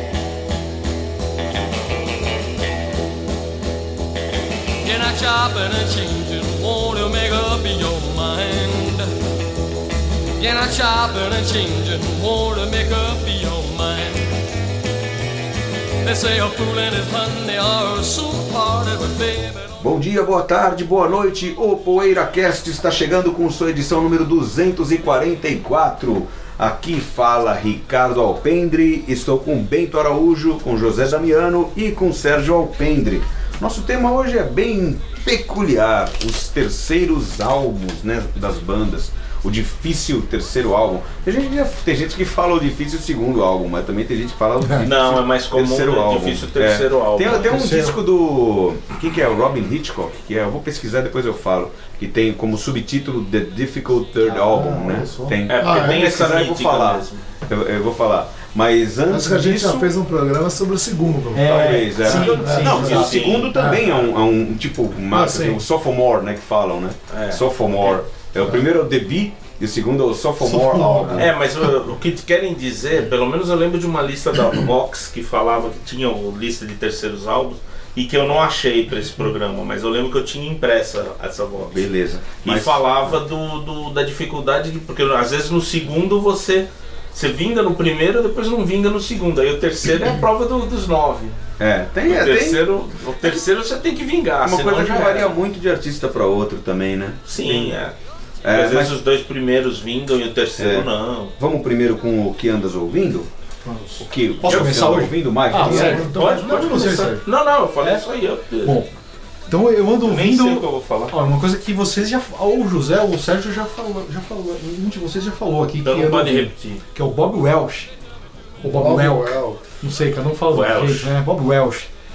You're not chopping and changing, won't you make up your mind? You're not chopping and changing, won't you make up your mind? They say a fool and his honey are so parted, but baby. don't Bom dia, boa tarde, boa noite. O PoeiraCast está chegando com sua edição número 244. Aqui fala Ricardo Alpendre, estou com Bento Araújo, com José Damiano e com Sérgio Alpendre. Nosso tema hoje é bem peculiar, os terceiros álbuns né, das bandas. O difícil terceiro álbum. Tem gente, tem gente que fala o difícil segundo álbum, mas também tem gente que fala o difícil Não, é mais comum, é difícil terceiro álbum. Tem até um Terceiro. disco do. Quem que é? O Robin Hitchcock, que é, eu vou pesquisar depois eu falo. Que tem como subtítulo The Difficult Third Album, né? Tem. É, porque Ah, tem é, essa eu vou crítica falar. mesmo. Eu, eu vou falar. Mas antes Acho que a gente disso. já fez um programa sobre o segundo. Talvez, é. sim, sim, não, sim, e o sim. segundo também é um, é um tipo uma, Ah, sim. o sophomore, né? Que falam, né? É. Sophomore. É o primeiro é o debut e o segundo é o sophomore, álbum. É, mas o, o que te querem dizer, pelo menos eu lembro de uma lista da Vox que falava que tinha o lista de terceiros álbuns e que eu não achei pra esse programa, mas eu lembro que eu tinha impressa essa Vox. Beleza. E falava do, do- da dificuldade, de- porque às vezes no segundo você, você vinga no primeiro, depois não vinga no segundo. Aí o terceiro é a prova do- dos nove. É, tem, o, é, tem, terceiro, o terceiro você tem que vingar. Uma senão coisa que já varia era. muito de artista para outro também, né? Sim, é. É, Às mas vezes os dois primeiros vingam e o terceiro É. não. vamos primeiro com o que andas ouvindo? Vamos. O que Posso o que começar andas hoje? ouvindo mais? Ah, Quem é? sério? Então pode- pode você, começar. Sérgio. Não, não, eu falei só eu. Bom, então eu ando eu nem sei o que ouvindo. eu vou falar. Ó, uma coisa que vocês já. Ou o José ou o Sérgio já falou. Já falou um de vocês já falou aqui. Então que não anda pode ouvindo, repetir. Que é o Bob Welsh. O Bob, Welch. Não sei, cada um fala do Welch. jeito, né? Bob Welsh.